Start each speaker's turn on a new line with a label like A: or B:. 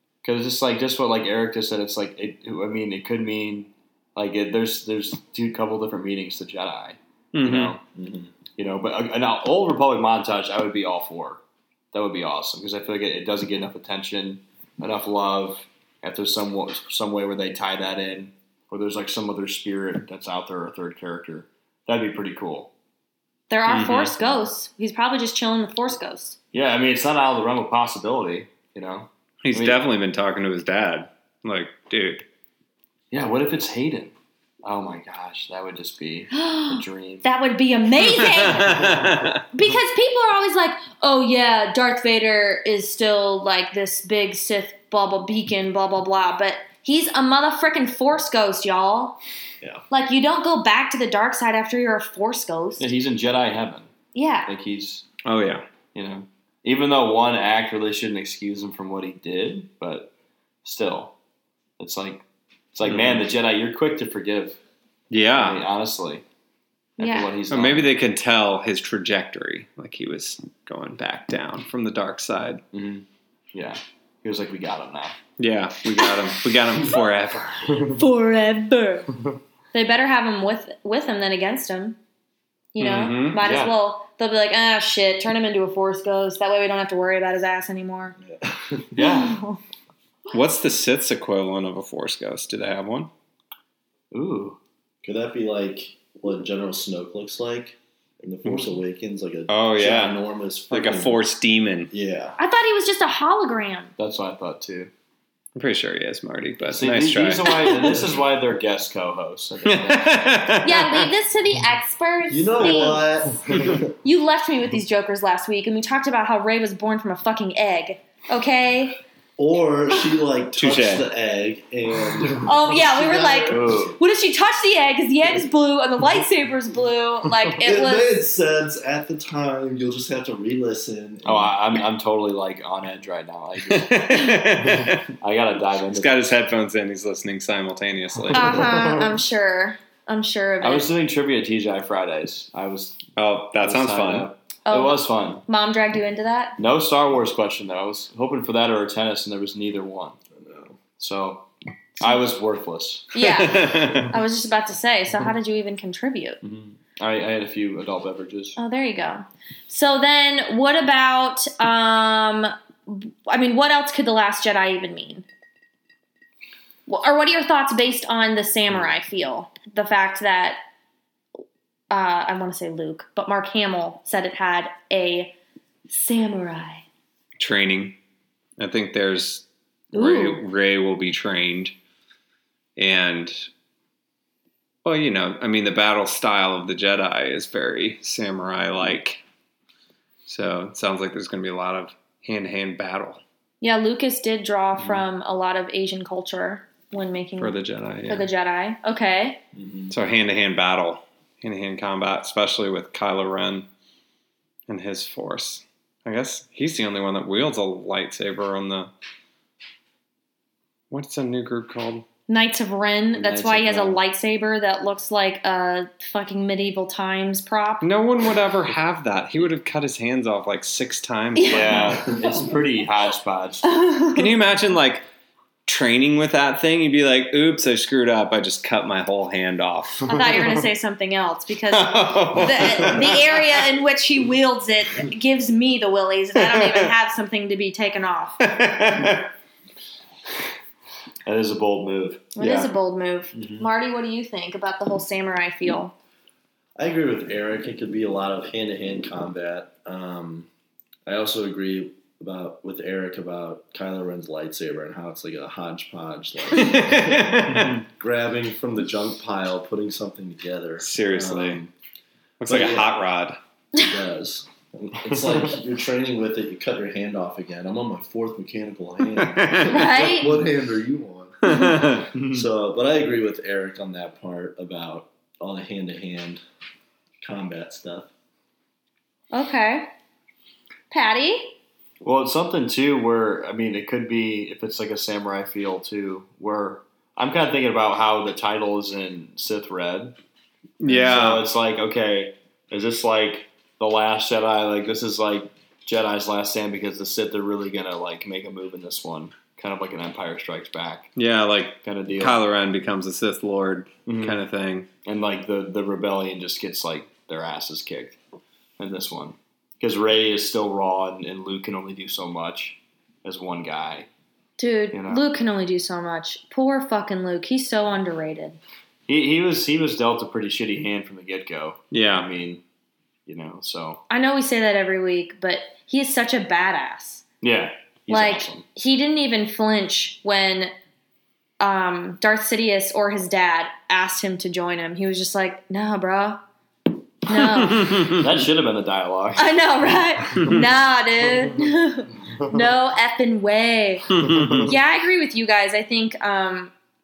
A: because it's like just what like Eric just said. It's like it. I mean, it could mean like it, there's there's two couple different meanings to Jedi. You
B: Mm-hmm.
A: know,
C: Mhm.
A: you know. But uh, now Old Republic montage, I would be all for. That would be awesome because I feel like it, it doesn't get enough attention, enough love. If there's some wa- some way where they tie that in, or there's like some other spirit that's out there, or third character, that'd be pretty cool.
D: There are
B: Mhm.
D: force ghosts. He's probably just chilling with force ghosts.
A: Yeah, I mean, it's not out of the realm of possibility. You know.
B: He's
A: I mean-
B: definitely been talking to his dad. Like, dude,
A: Yeah, what if it's Hayden? Oh my gosh, that would just be a
D: that
A: dream.
D: would be amazing. because people are always like, "Oh yeah, Darth Vader is still like this big Sith blah blah beacon blah blah blah," but he's a motherfucking Force ghost, y'all.
C: Yeah.
D: Like you don't go back to the dark side after you're a Force ghost.
A: Yeah, he's in Jedi heaven.
D: Yeah.
A: Like he's,
B: oh yeah,
A: you know, even though one act really shouldn't excuse him from what he did, but still, it's like, it's like, man, the Jedi, you're quick to forgive. I mean,
B: yeah.
A: honestly, after
D: Yeah.
A: what he's
B: So
A: done.
B: maybe they could tell his trajectory, like he was going back down from the dark side.
A: Mhm. Yeah, he was like, we got him now.
B: Yeah, we got him. We got him forever.
D: Forever. they better have him with with him than against him. You know,
B: Mhm,
D: might
A: yeah.
D: as well. They'll be like, ah, shit, turn him into a Force ghost. That way we don't have to worry about his ass anymore.
C: Yeah.
A: Yeah.
B: What's the Sith's equivalent of a Force ghost? Do they have one?
A: Ooh.
C: Could that be like what General Snoke looks like in The Force Awakens? Like a
B: Hmm. Oh, yeah.
C: enormous
B: Like a
C: freaking-
B: Force demon?
C: Yeah,
D: I thought he was just a hologram.
A: That's what I thought too.
B: I'm pretty sure he is, Marty. But
A: See,
B: nice
A: these,
B: try.
A: these are why, this is why they're guest co-hosts. I think that's-
D: Yeah, leave this to the experts.
C: you know
D: Thanks.
C: what?
D: You left me with these jokers last week, and we talked about how Ray was born from a fucking egg. Okay.
C: or she like touched
B: Touche.
C: the egg and
D: Oh yeah, we were like,
A: Ooh.
D: what if she touched the egg? Because the egg's blue and the lightsaber's blue. Like
C: it,
D: it
C: made
D: was.
C: sense at the time. You'll just have to re-listen.
A: Oh, I, I'm I'm totally like on edge right now. I, just,
B: he's
A: I gotta dive into.
B: got his headphones in. He's listening simultaneously.
D: Uh huh. I'm sure. I'm sure of it.
A: I was doing trivia TGI Fridays. I was.
B: oh, that sounds
A: I
B: fun.
A: know.
D: oh,
A: It was fun.
D: Mom dragged you into that.
A: No Star Wars question though. I was hoping for that or a tennis, and there was neither one. So I was worthless.
D: Yeah. I was just about to say. So how did you even contribute?
A: I, I had a few adult beverages.
D: Oh, there you go. So then, what about? Um, I mean, what else could the Last Jedi even mean? Wh- Or what are your thoughts based on the samurai feel? The fact that uh, I want to say Luke, but Mark Hamill said it had a samurai.
B: Training. I think there's Ray,
D: Ooh.
B: Ray will be trained, and well, you know, I mean, the battle style of the Jedi is very samurai-like. So it sounds like there's going to be a lot of hand-to-hand battle
D: Yeah, Lucas did draw from a lot of Asian culture when making
B: Mm-hmm. for the Jedi.
D: for
B: Yeah.
D: the Jedi. Okay,
C: Mhm.
B: So hand-to-hand battle, hand-to-hand combat, especially with Kylo Ren and his force. I guess he's the only one that wields a lightsaber on the. What's a new group called?
D: Knights of Ren. That's
A: Knights
D: why
A: of
D: he has a
A: Ren.
D: lightsaber that looks like a fucking medieval times prop.
B: No one would ever have that. He would have cut his hands off like six times.
A: Yeah, it's pretty hodgepodge.
B: Can you imagine like training with that thing? You'd be like, "Oops, I screwed up. I just cut my whole hand off."
D: I thought you were going to say something else because the,
B: the,
D: the area in which he wields it gives me the willies, and I don't even have something to be taken off. It
A: That is a bold move.
D: is
B: Yeah.
D: a bold move.
A: Mhm.
D: Marty, what do you think about the whole samurai feel?
C: I agree with Eric. It could be a lot of hand-to-hand combat. Um, I also agree about with Eric about Kylo Ren's lightsaber and how it's like a hodgepodge, like grabbing from the junk pile, putting something together.
B: Seriously.
C: Um,
B: Looks like a hot rod.
C: it does. It's like you're training with it. You cut your hand off again. I'm on my fourth mechanical hand.
D: Right?
C: what hand are you on?
B: yeah,
A: Mm-hmm.
C: So, but I agree with Eric on that part about all the hand to hand combat stuff.
D: Okay. Patty?
A: Well, it's something too where I mean it could be if it's like a samurai feel too. Where I'm kind of thinking about how the title is in Sith Red. So it's like, okay, is this like the last Jedi? Like this is like Jedi's Last Stand because the Sith are really gonna like make a move in this one, kind of like an Empire Strikes Back
B: Yeah, like
A: kind of deal.
B: Kylo Ren becomes a Sith Lord
A: Mhm.
B: kind of thing.
A: and like the the rebellion just gets like their asses kicked in this one because Ray is still raw and, and Luke can only do so much as one guy.
D: Dude,
A: You know.
D: Luke can only do so much. Poor fucking Luke. He's so underrated.
A: He he was he was dealt a pretty shitty hand from the get go. I
B: Yeah,
A: mean, you know, so
D: I know we say that every week, but he is such a badass.
A: yeah, he's
D: like
A: awesome.
D: he didn't even flinch when um, Darth Sidious or his dad asked him to join him. He was just like, "Nah, bro, no."
A: That should have been the dialogue.
D: I know, right? nah, dude. no effing way.
B: Mm-hmm.
D: Yeah, I agree with you guys. I think um,